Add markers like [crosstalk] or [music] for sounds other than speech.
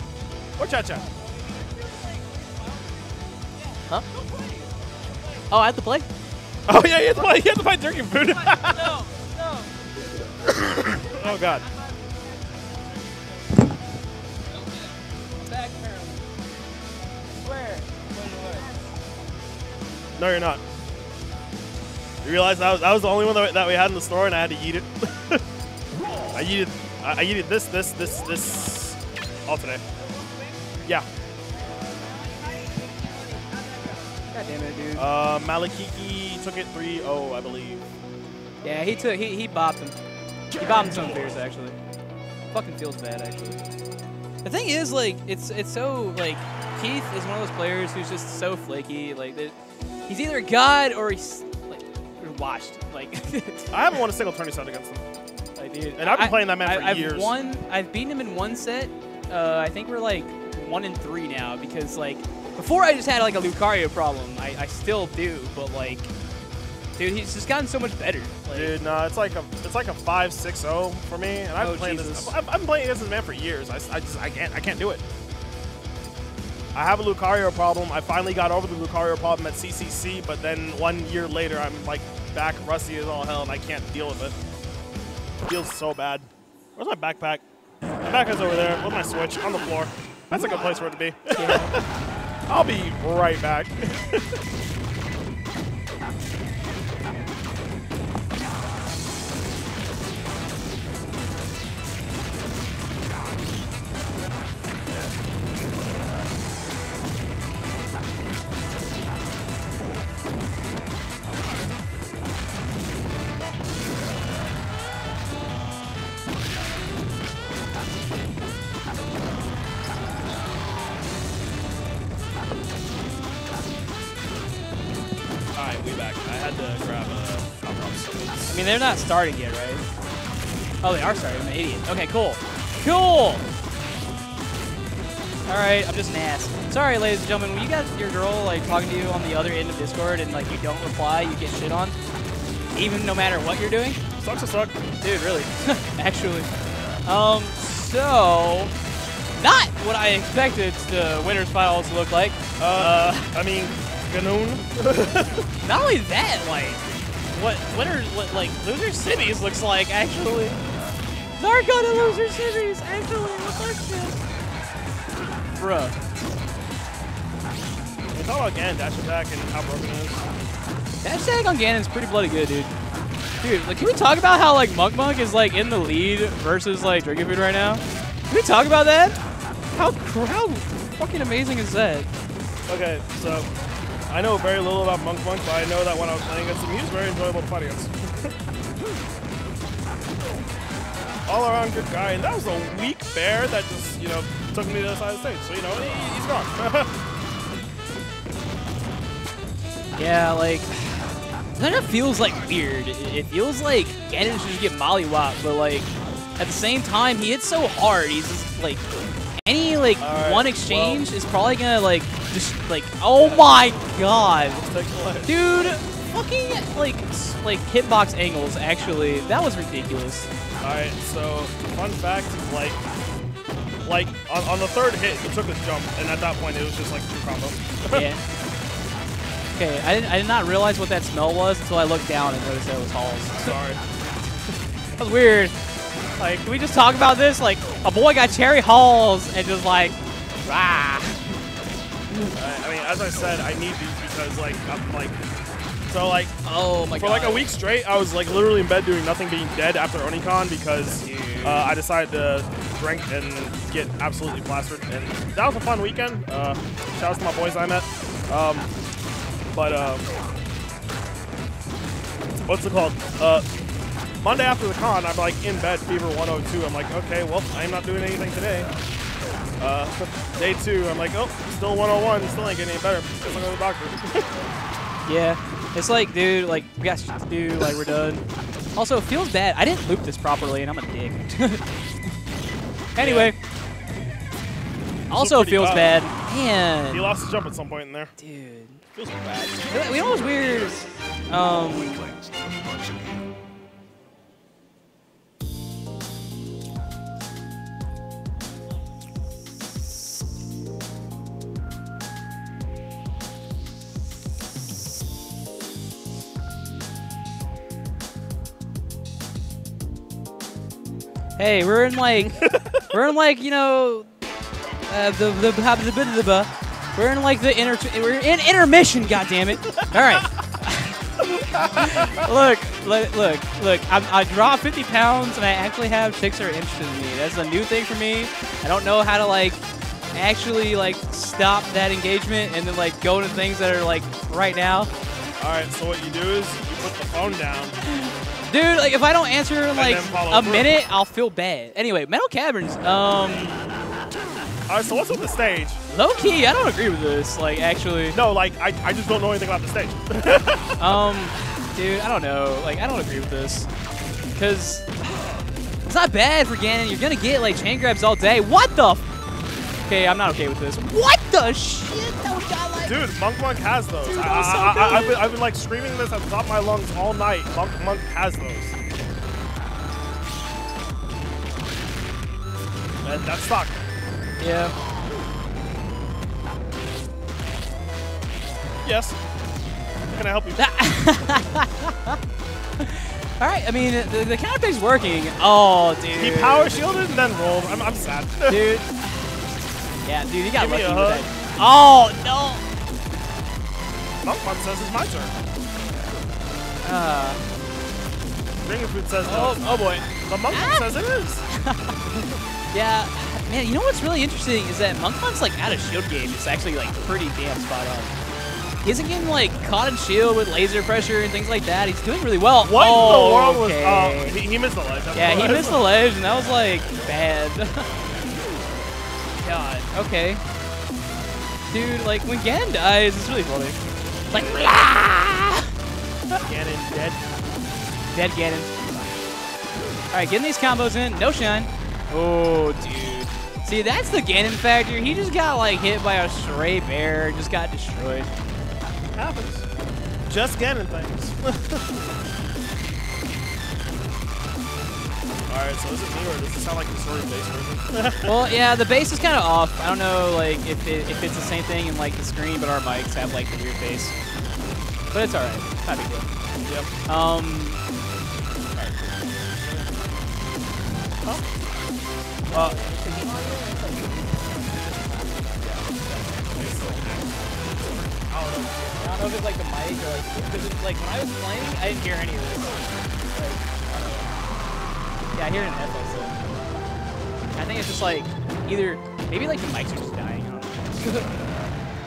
or Chet Chet? Huh? Oh, I have to play? Oh yeah, you have to play. You have to play drinking food. no, no. [laughs] oh god. No, you're not. You realize that was, that was the only one that, that we had in the store, and I had to eat it. [laughs] I eated, I, I eated this, this, this, this, all today. Yeah. God damn it, dude. Uh, Malakiki took it 3-0, I believe. Yeah, he took he he bopped him. He bopped him some fierce actually. Fucking feels bad actually. The thing is, like, it's it's so like Keith is one of those players who's just so flaky. Like, that he's either God or he's like washed. Like, [laughs] I haven't won a single tourney set against him. I did. And I've been playing that man I, for I've years. won. I've beaten him in one set. Uh, I think we're like one in three now because like before I just had like a Lucario problem. I, I still do, but like, dude, he's just gotten so much better. Like, Dude, no, it's like a it's like a 5-6-0 for me, and I've Oh, been playing Jesus. this. I've, I've been playing against this man for years. I, I just I can't I can't do it. I have a Lucario problem. I finally got over the Lucario problem at CCC, but then one year later, I'm like back rusty as all hell, and I can't deal with it. feels so bad. Where's my backpack? My backpack's over there. Where's my Switch? On the floor. That's a good place for it to be. [laughs] I'll be right back. [laughs] mean, they're not starting yet, right? Oh, they are starting. I'm an idiot. Okay, cool. Cool! Alright, I'm just an ass. Sorry, ladies and gentlemen, when you got your girl, like, talking to you on the other end of Discord and, like, you don't reply, you get shit on, even no matter what you're doing? Sucks to suck. Dude, really. [laughs] Actually. Um, so... Not what I expected the winners finals to look like. Uh, I mean, Ganoon. [laughs] [laughs] Not only that, like, what winners, what, like, loser cities looks like, actually. Narco to loser cities, actually, what that shit? Bruh. We talk about Gan dash attack and how broken it is. That tag on Ganon's pretty bloody good, dude. Dude, like, can we talk about how, like, Monk Monk is, like, in the lead versus, like, Drinking Food right now? Can we talk about that? How, how fucking amazing is that? Okay, so I know very little about Monk Monk, but I know that when I was playing against him, he was very enjoyable to fight against. [laughs] All around good guy, and that was a weak bear that just, you know, took me to the other side of the stage. So, you know, he, he's gone. [laughs] Yeah, like, it kind of feels like weird. It, it feels like Ganon should just get mollywopped, but like, at the same time, he hits so hard. He's just like, any like Alright, one exchange is probably gonna like, just like, oh my god, Take the ledge. dude, fucking like, like hitbox angles. Actually, that was ridiculous. Alright, so fun fact, like, like on, on the third hit, he took his jump, and at that point, it was just like two combo. Yeah. [laughs] Okay, I, didn't, I did not realize what that smell was until I looked down and noticed that it was Halls. Sorry. [laughs] That was weird. Like, can we just talk about this? Like, a boy got cherry halls and just like, rah. I, I mean, as I said, I need these because, like, I'm like, so like, Oh my for god. like a week straight, I was like literally in bed doing nothing, being dead after Onicon because uh, I decided to drink and get absolutely plastered, and that was a fun weekend. Uh, shout out to my boys I met. Um, but um, what's it called? Uh, Monday after the con, I'm like in bed, fever 102. I'm like, okay, well, I'm not doing anything today. Uh, day two, I'm like, oh, still 101, still ain't getting any better. Guess I'll go to the doctor. [laughs] Yeah. It's like, dude, like, we got shit to do, like, we're done. Also, it feels bad. I didn't loop this properly, and I'm a dick. [laughs] anyway. Also feels bad. bad. he lost his jump at some point in there. Dude. Feels bad. We what's weird? Um, Hey, we're in like, [laughs] we're in like, you know, uh, the the the, the, the, the we're in like the inter we're in intermission. God damn it! All right. [laughs] look, look, look, look. I'm, I dropped 50 pounds and I actually have chicks that are interested in me. That's a new thing for me. I don't know how to like actually like stop that engagement and then like go into things that are like right now. All right, so what you do is you put the phone down. Dude, like if I don't answer like then follow a through. minute, I'll feel bad. Anyway, Metal Caverns. Um, All right, so what's with the stage? low key, I don't agree with this. Like actually, No, like I, I just don't know anything about the stage. [laughs] um, dude, I don't know. Like I don't agree with this because it's not bad for Ganon. You're gonna get like chain grabs all day. What the? F okay, I'm not okay with this. What the shit? Dude, Monk Monk has those. Dude, I, so I, I, I've, been, I've been like screaming this at the top of my lungs all night. Monk Monk has those. And that's stock. Yeah. Yes. Can I help you? [laughs] All right. I mean, the, the counterpick's working. Oh, dude. He power shielded and then rolled. I'm, I'm sad. dude. [laughs] Yeah, dude, you got Give lucky with that. Oh no. Monk Monk says it's my turn. Uh, Drinking Food says oh, no. oh boy. But Monk Monk Ah. says it is. [laughs] Yeah, man. You know what's really interesting is that Monk Monk's like out of shield game It's actually like pretty damn spot on. He isn't getting like caught in shield with laser pressure and things like that. He's doing really well. What oh, in the world was? Oh, he, he missed the ledge. That's yeah, he missed the ledge, and that was like bad. [laughs] God. Okay. Dude, like when Ganon dies, it's really funny. Like, ah! Ganon dead. dead Ganon. All right, getting these combos in. No shine. Oh, dude. See, that's the Ganon factor. He just got like hit by a stray bear, just got destroyed. Happens. Just Ganon things. [laughs] Alright, so is it me or does it sound like the story based version? Well, yeah, the bass is kind of off. I don't know, like if it, if it's the same thing in like the screen, but our mics have like the weird bass. But it's all right. Not big deal. yep. Um, Uh, I don't know if it's like the mic or like because like when I was playing, I didn't hear any of this. Yeah, I hear it in headphones. So. I think it's just like either maybe like the mics are just dying. I don't know. [laughs]